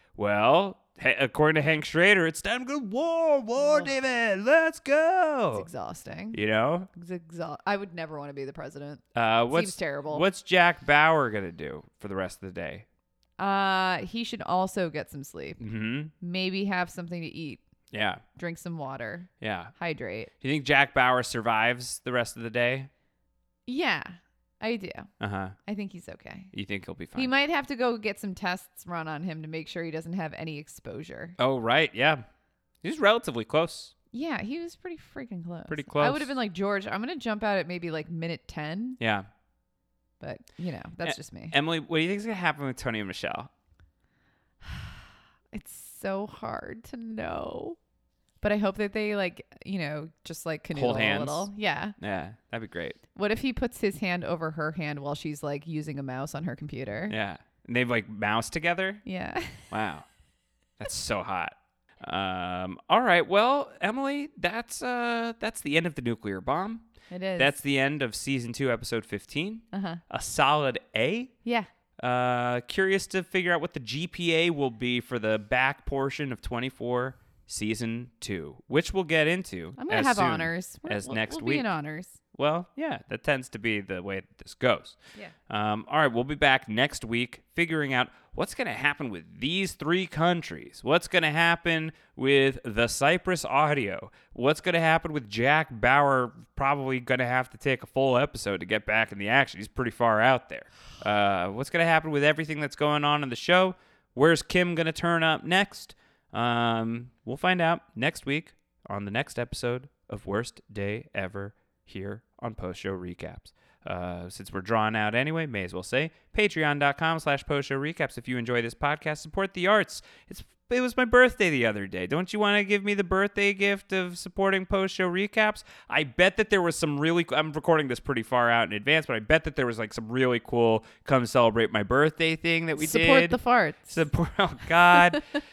Well, ha- according to Hank Schrader, it's time to go to war, war, David. Let's it's go. exhausting You know, it's exha- i would never want to be the president uh, what's terrible. What's Jack Bauer gonna do for the rest of the day? uh he should also get some sleep Hmm. maybe have something to eat Yeah. drink some water Yeah. hydrate Do you think Jack Bauer survives the rest of the day? yeah i do Uh huh. i think he's okay You think he'll be fine? He might have to go get some tests run on him to make sure he doesn't have any exposure. Oh right. Yeah. He's relatively close. Yeah, he was pretty freaking close. Pretty I close. would have been like, George, I'm going to jump out at maybe like minute 10, Yeah. but you know, that's E- just me. Emily, what do you think is gonna happen with Tony and Michelle? it's so hard to know. But I hope that they like, you know, just like canoodle Hold hands? a little. Yeah. Yeah, that'd be great. What if he puts his hand over her hand while she's like using a mouse on her computer? Yeah. And they've like moused together. Yeah. Wow. That's so hot. Um, all right. Well, Emily, that's uh that's the end of the nuclear bomb. it is. That's the end of season two, episode fifteen. Uh-huh. A solid A. Yeah. Uh curious to figure out what the GPA will be for the back portion of twenty four season two, which we'll get into. I'm going as to have soon honors. We're- as we'll- next we'll week. Be in honors. Well, yeah, that tends to be the way that this goes. Yeah. Um, all right, we'll be back next week figuring out what's going to happen with these three countries. What's going to happen with the Cyprus audio? What's going to happen with Jack Bauer? Probably going to have to take a full episode to get back in the action. He's pretty far out there. Uh, what's going to happen with everything that's going on in the show? Where's Kim going to turn up next? Um, we'll find out next week on the next episode of Worst Day Ever here on Post Show Recaps. Uh, since we're drawing out anyway, may as well say patreon.com slash post show recaps. If you enjoy this podcast, support the arts. It's it was my birthday the other day. Don't you want to give me the birthday gift of supporting post show recaps? I bet that there was some really. I'm recording this pretty far out in advance, but I bet that there was like some really cool come celebrate my birthday thing that we Support did. the farts. Support. Oh God!